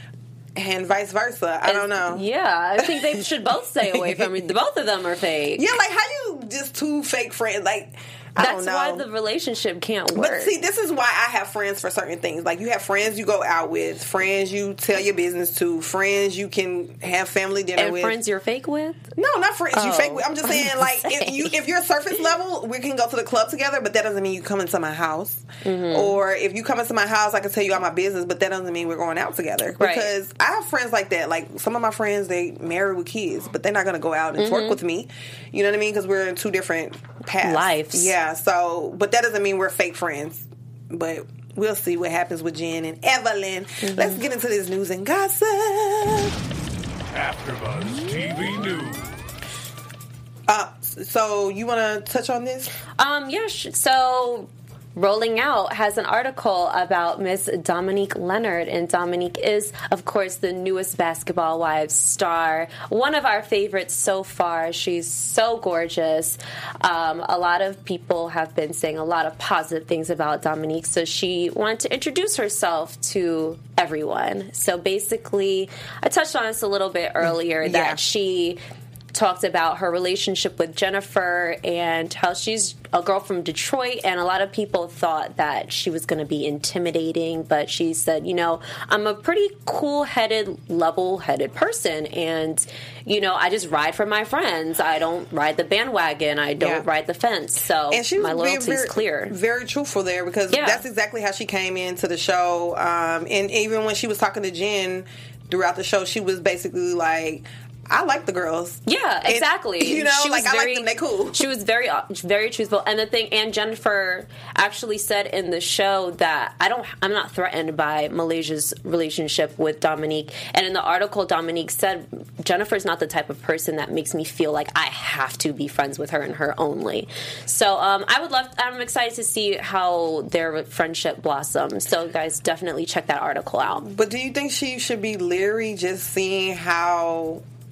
And vice versa. I don't know. Yeah, I think they should both stay away from me. Both of them are fake. Yeah, like how you just two fake friends? Like That's why the relationship can't work. but see, this is why I have friends for certain things. Like you have friends you go out with, friends you tell your business to, friends you can have family dinner and with. friends you're fake with? No, not friends. You Oh. fake. with- I'm just saying, like, if you if you're surface level, we can go to the club together, but that doesn't mean you come into my house. Mm-hmm. Or if you come into my house, I can tell you all my business, but that doesn't mean we're going out together. Right. Because I have friends like that. Like some of my friends, they married with kids, but they're not going to go out and Mm-hmm. twerk with me. You know what I mean? Because we're in two different paths, Lives. Yeah. So, but that doesn't mean we're fake friends. But. We'll see what happens with Jen and Evelyn. Mm-hmm. Let's get into this news and gossip. AfterBuzz TV News. Uh, so you want to touch on this? Um, yeah. sh- So Rolling Out has an article about Miss Dominique Leonard, and Dominique is, of course, the newest Basketball Wives star. One of our favorites so far. She's so gorgeous. Um, a lot of people have been saying a lot of positive things about Dominique, so she wanted to introduce herself to everyone. So basically, I touched on this a little bit earlier that Yeah. she talked about her relationship with Jennifer and how she's a girl from Detroit, and a lot of people thought that she was going to be intimidating, but she said, you know, I'm a pretty cool headed, level headed person, and, you know, I just ride for my friends. I don't ride the bandwagon, I don't Yeah. ride the fence. So and she my loyalty is clear. Very truthful there because Yeah. that's exactly how she came into the show. Um, and even when she was talking to Jen throughout the show, she was basically like, "I like the girls." Yeah, And, exactly. you know, She like was I very- like them. They cool. She was very, uh, very truthful. And the thing, and Jennifer actually said in the show that I don't, I'm not threatened by Malaysia's relationship with Dominique. And in the article, Dominique said Jennifer's not the type of person that makes me feel like I have to be friends with her and her only. So um, I would love. I'm excited to see how their friendship blossoms. So guys, definitely check that article out. But do you think she should be leery just seeing how